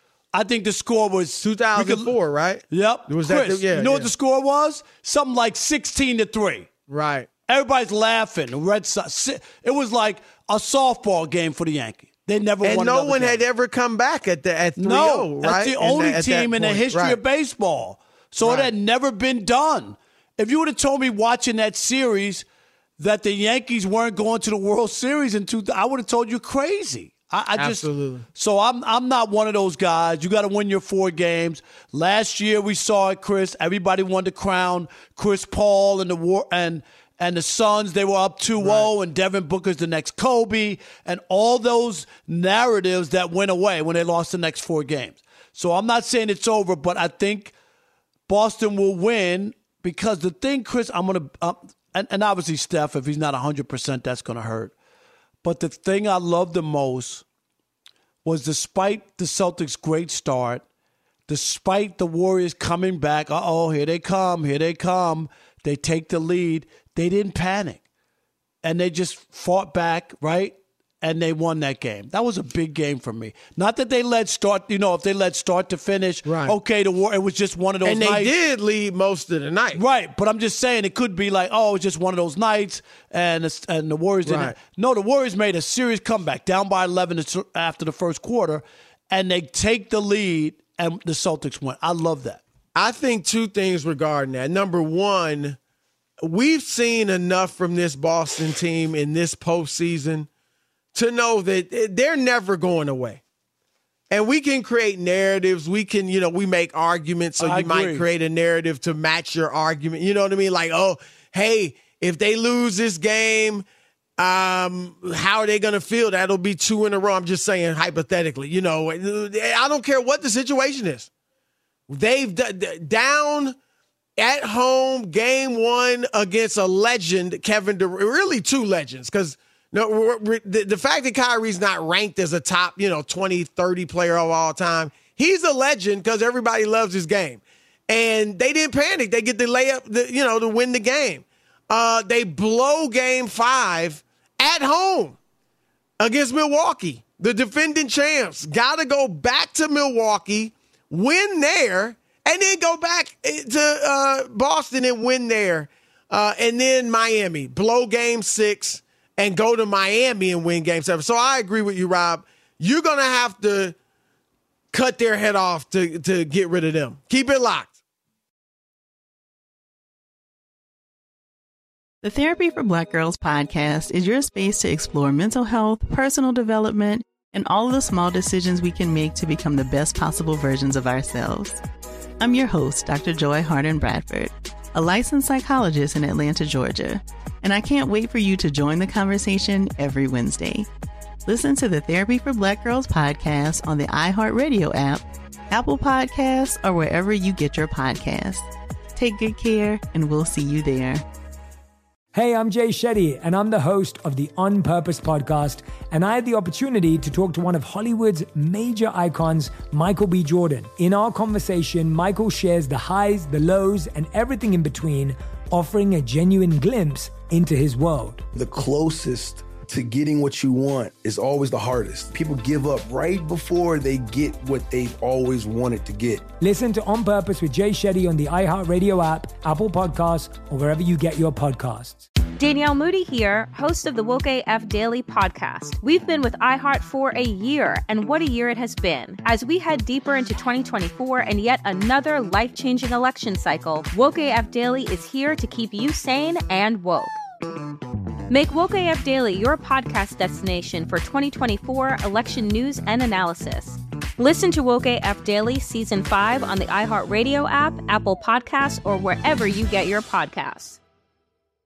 I think the score was 2004, right? Yep. Was Chris, that yeah, you know what the score was? Something like 16 to 3. Right. Everybody's laughing. The Red Sox. It was like a softball game for the Yankees. They never And no one game. had ever come back at the at 3 No, right? that's the only team in the history Right. of baseball. So Right. it had never been done. If you would have told me watching that series that the Yankees weren't going to the World Series in two, I would have told you crazy. I, I just Absolutely. so I'm I'm not one of those guys. You got to win your four games. Last year we saw it, Chris. Everybody wanted to crown Chris Paul and the war and and the Suns. They were up 2-0 and Devin Booker's the next Kobe and all those narratives that went away when they lost the next four games. So I'm not saying it's over, but I think Boston will win because the thing, Chris, I'm gonna uh, and, and obviously Steph, if he's not 100, percent that's gonna hurt. But the thing I love the most was despite the Celtics' great start, despite the Warriors coming back, uh oh, here they come, here they come, they take the lead, they didn't panic. And they just fought back, right? And they won that game. That was a big game for me. Not that they led start, you know, if they led start to finish, Right. okay, the war it was just one of those And they nights. did lead most of the night. Right, but I'm just saying it could be like, oh, it's just one of those nights, and and the Warriors didn't. Right. No, the Warriors made a serious comeback, down by 11 after the first quarter, and they take the lead, and the Celtics win. I love that. I think two things regarding that. Number one, we've seen enough from this Boston team in this postseason to know that they're never going away. And we can create narratives. We can, you know, we make arguments. So I you might create a narrative to match your argument. You know what I mean? Like, oh, hey, if they lose this game, um, how are they going to feel? That'll be two in a row. I'm just saying hypothetically. You know, I don't care what the situation is. They've d- down at home game one against a legend, Kevin Durant. Really, two legends because no, we're- we're- the, the fact that Kyrie's not ranked as a top, you know, 20, 30 player of all time, he's a legend because everybody loves his game. And they didn't panic. They get the layup, the, you know, to win the game. Uh, they blow game five at home against Milwaukee, the defending champs. Got to go back to Milwaukee, win there, and then go back to uh, Boston and win there. Uh, and then Miami, blow game six and go to Miami and win game seven. So I agree with you, Rob. You're going to have to cut their head off to, to get rid of them. Keep it locked. The Therapy for Black Girls podcast is your space to explore mental health, personal development, and all of the small decisions we can make to become the best possible versions of ourselves. I'm your host, Dr. Joy Harden Bradford, a licensed psychologist in Atlanta, Georgia, and I can't wait for you to join the conversation every Wednesday. Listen to the Therapy for Black Girls podcast on the iHeartRadio app, Apple Podcasts, or wherever you get your podcasts. Take good care, and we'll see you there. Hey, I'm Jay Shetty, and I'm the host of the On Purpose podcast. And I had the opportunity to talk to one of Hollywood's major icons, Michael B. Jordan. In our conversation, Michael shares the highs, the lows, and everything in between, offering a genuine glimpse into his world. The closest to getting what you want is always the hardest. People give up right before they get what they've always wanted to get. Listen to On Purpose with Jay Shetty on the iHeartRadio app, Apple Podcasts, or wherever you get your podcasts. Danielle Moody here, host of the Woke AF Daily podcast. We've been with iHeart for a year, and what a year it has been. As we head deeper into 2024 and yet another life changing election cycle, Woke AF Daily is here to keep you sane and woke. Make Woke AF Daily your podcast destination for 2024 election news and analysis. Listen to Woke AF Daily Season 5 on the iHeartRadio app, Apple Podcasts, or wherever you get your podcasts.